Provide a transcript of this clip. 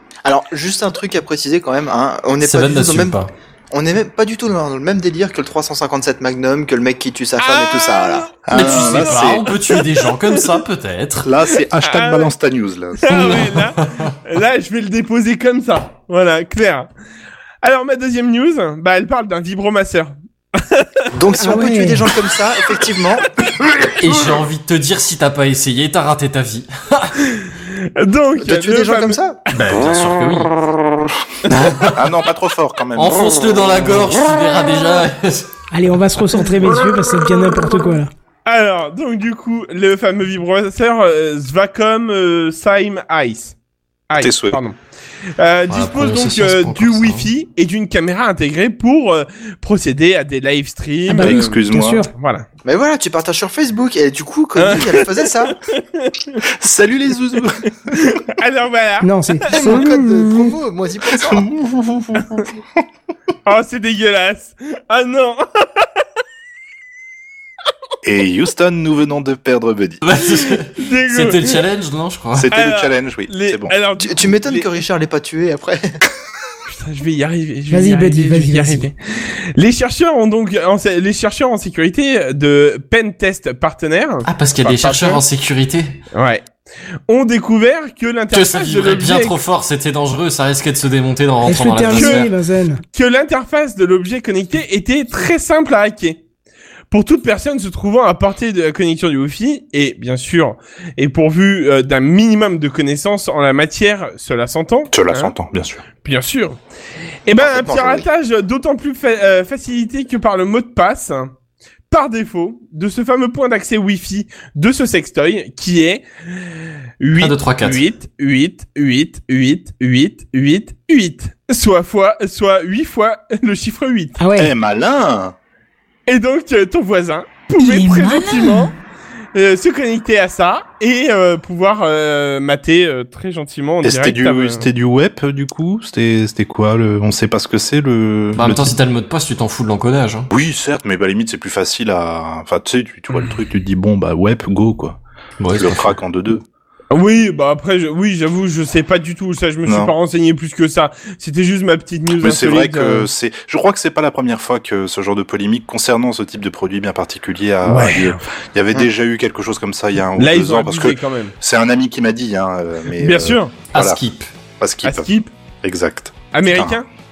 Alors, juste un truc à préciser quand même. hein, On n'est pas, Seven du tout dans le n'assume même- pas. on est même pas du tout dans le même délire que le 357 Magnum, que le mec qui tue sa femme et tout ça. Là, Mais tu bah, Ah, sais là, pas, on c'est- peut tuer des gens comme ça peut-être. Là, c'est hashtag Ah, balance ta news, là. Ah ouais, là, là, je vais le déposer comme ça. Voilà, clair. Alors, ma deuxième news, bah, elle parle d'un vibromasseur. Donc, si Ah on peut ouais. tuer des gens comme ça, effectivement, Et j'ai envie de te dire, si t'as pas essayé, t'as raté ta vie. Donc, de tuer le des gens fameux- comme ça. Bah, bien sûr que oui. Ah non, pas trop fort, quand même. Enfonce-le dans la gorge, tu verras déjà. Allez, on va se recentrer, messieurs, parce que ça devient n'importe quoi, là. Alors, donc, du coup, le fameux vibromasseur euh, Svacom euh, Sime Ice. Aïe, Tes souhaits. Pardon. Euh, Ah, Voilà, dispose donc prononciation, euh, c'est pas du encore ça, hein Wi-Fi et d'une caméra intégrée pour euh, procéder à des live streams. Ah bah Bah, Euh, oui, bien Excuse-moi. sûr. Voilà. Mais voilà, tu partages sur Facebook et du coup, comme lui, elle faisait ça. Salut les zouzous Alors voilà. Non, c'est. Et mon code de promo, moins 10%. Oh, c'est dégueulasse. Ah non. Et Houston, nous venons de perdre Buddy. Bah, c'est- Dégueu. C'était le challenge, non, je crois. C'était le Alors, challenge, oui. Les- C'est bon. Alors, tu tu m'étonnes les- que Richard l'ait pas tué après. Putain, je vais y arriver. je vais Vas-y, y Buddy, arriver, vas-y, je vais y vas-y. arriver. Les chercheurs ont donc, en, sé- les chercheurs en sécurité de Pentest Partenaire, Ah, parce qu'il y a Pas- des pas chercheurs sûr. en sécurité. ouais, ont découvert que Ah, Que ça l'interface de vibrait bien l'objet, trop fort, c'était dangereux, ça risquait de se démonter dans Est-ce rentrant dans que t'es la un atmosphère. Bazen que l'interface de l'objet connecté était très simple à hacker. Pour toute personne se trouvant à portée de la connexion du Wi-Fi, et bien sûr, et pourvu euh, d'un minimum de connaissances en la matière, cela s'entend. Cela hein. s'entend, bien sûr. Bien sûr. Eh ben, un Parfaitement, piratage d'autant plus fa- euh, facilité que par le mot de passe, hein, par défaut, de ce fameux point d'accès Wi-Fi de ce sextoy, qui est 8, 1, 2, 3, 4. 8, 8, 8, 8, 8, 8, 8. Soit fois, soit 8 fois le chiffre 8. Ah Eh ouais. malin Et donc, euh, ton voisin pouvait très gentiment euh, se connecter à ça et euh, pouvoir euh, mater euh, très gentiment en Et C'était direct. du, à- c'était du web euh, du coup C'était c'était quoi le... On sait pas ce que c'est le. Bah, en le même temps, truc si t'as le mot de passe, tu t'en fous de l'encodage. hein. Oui, certes, mais bah, à la limite, c'est plus facile à. Enfin, tu sais, tu, tu vois le truc, tu te dis, bon, bah, web, go, quoi. Ouais, je le craque en 2-2. Oui, bah après, je, oui, j'avoue, je sais pas du tout. Ça, je me suis Non. pas renseigné plus que ça. C'était juste ma petite news. Mais c'est insolite, vrai que euh. c'est. Je crois que c'est pas la première fois que ce genre de polémique concernant ce type de produit bien particulier a Ouais. a lieu. Il y avait Mm. déjà eu quelque chose comme ça il y a un ou là, deux ils ont ans, parce que abusé quand même. c'est un ami qui m'a dit, hein. euh, Mais, Bien euh, sûr, à Ah, voilà. skip. Pas skip. à skip, Exact. américain.